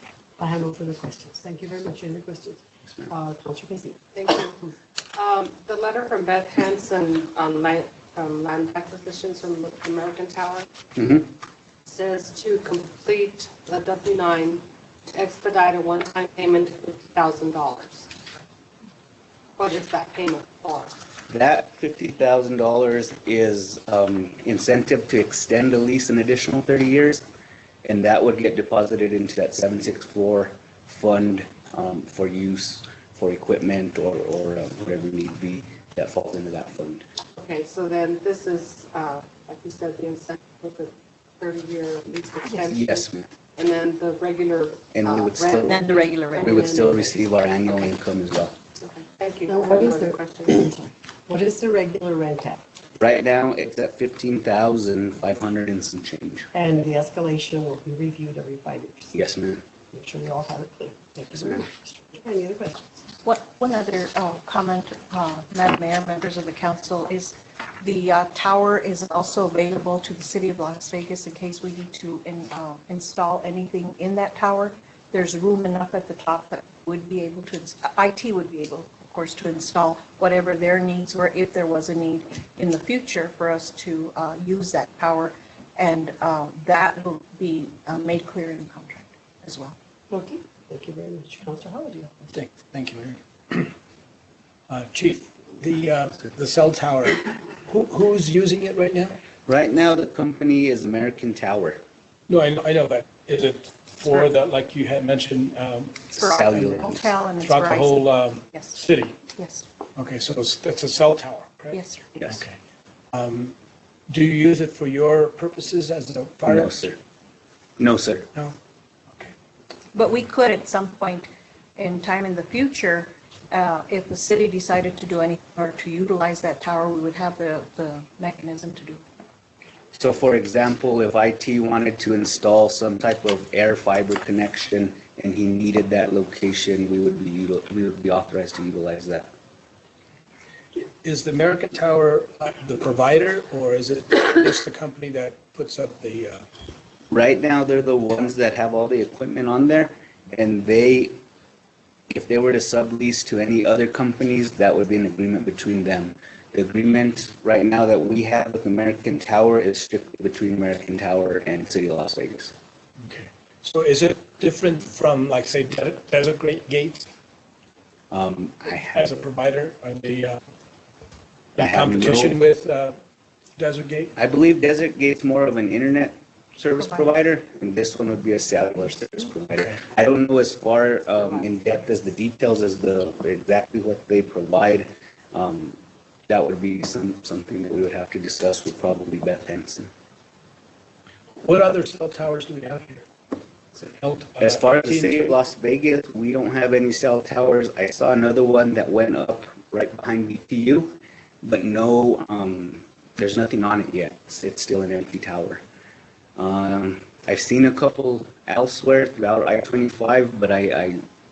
I have no further questions. Thank you very much. Any questions? ma'am. Uh, Counselor Casey? Thank you. Um, The letter from Beth Hanson on land um, land acquisitions from American Tower Mhm. says to complete the W-9, expedite a one-time payment of $50,000. What is that payment for? That $50,000 is um, incentive to extend the lease an additional 30 years, and that would get deposited into that 764 fund um, for use for equipment or or, uh, whatever need be that falls into that fund. Okay, so then this is, uh, like you said, the incentive for the 30-year lease extension. Yes, ma'am. And then the regular. And we uh, would still- rent. Then the regular We rate. would still receive our annual income as well. Okay, Thank you. Now, what is Further the- questions? What is the regular rent at? Right now, it's at 15,500 and some change. And the escalation will be reviewed every five years. Yes, ma'am. Make sure we all have it clear. Thank you very ma'am. much. Any other questions? What, one other uh, comment, uh, Madam Mayor, members of the council, is the uh, tower is also available to the city of Las Vegas in case we need to in- uh, install anything in that tower. There's room enough at the top that would be able to, ins- IT would be able, of course, to install whatever their needs were, if there was a need in the future for us to uh, use that power. And uh, that will be uh, made clear in the contract as well. Okay, thank you very much. Counselor Howard? Thank, thank you, Mayor. Uh, Chief, the, uh, the cell tower, who, who's using it right now? Right now, the company is American Tower No, I, know- I know, but is it for the, like you had mentioned, um, For our Cellular. Hotel and it's throughout the Verizon. whole, um, Yes. city? Yes, Okay, so it's, that's a cell tower, correct? yes, sir. Yes. Okay. Um, do you use it for your purposes as a fire? No, sir. No, sir. No? Okay. But we could at some point in time in the future, uh, if the city decided to do anything or to utilize that tower, we would have the, the mechanism to do. it. So for example, if IT wanted to install some type of air fiber connection and he needed that location, we would be, util- we would be authorized to utilize that. Is the American Tower uh, the provider, or is it just the company that puts up the, uh, Right now, they're the ones that have all the equipment on there, and they, if they were to sublease to any other companies, that would be an agreement between them. The agreement right now that we have with American Tower is strictly between American Tower and City of Las Vegas. Okay, so is it different from, like, say, De- Desert Great Gates Um, I as a have, provider, or the uh, I in have no- competition with uh, Desert Gate? I believe Desert Gate's more of an internet service provider, and this one would be a cellular service provider. I don't know as far um, in depth as the details as the, exactly what they provide. Um, That would be some, something that we would have to discuss with probably Beth Hanson. What other cell towers do we have here? Is it El- As uh, far as the TNT? city of Las Vegas, we don't have any cell towers. I saw another one that went up right behind BTU, but no, um, there's nothing on it yet. It's- It's still an empty tower. Um, I've seen a couple elsewhere throughout I-25, but I, I,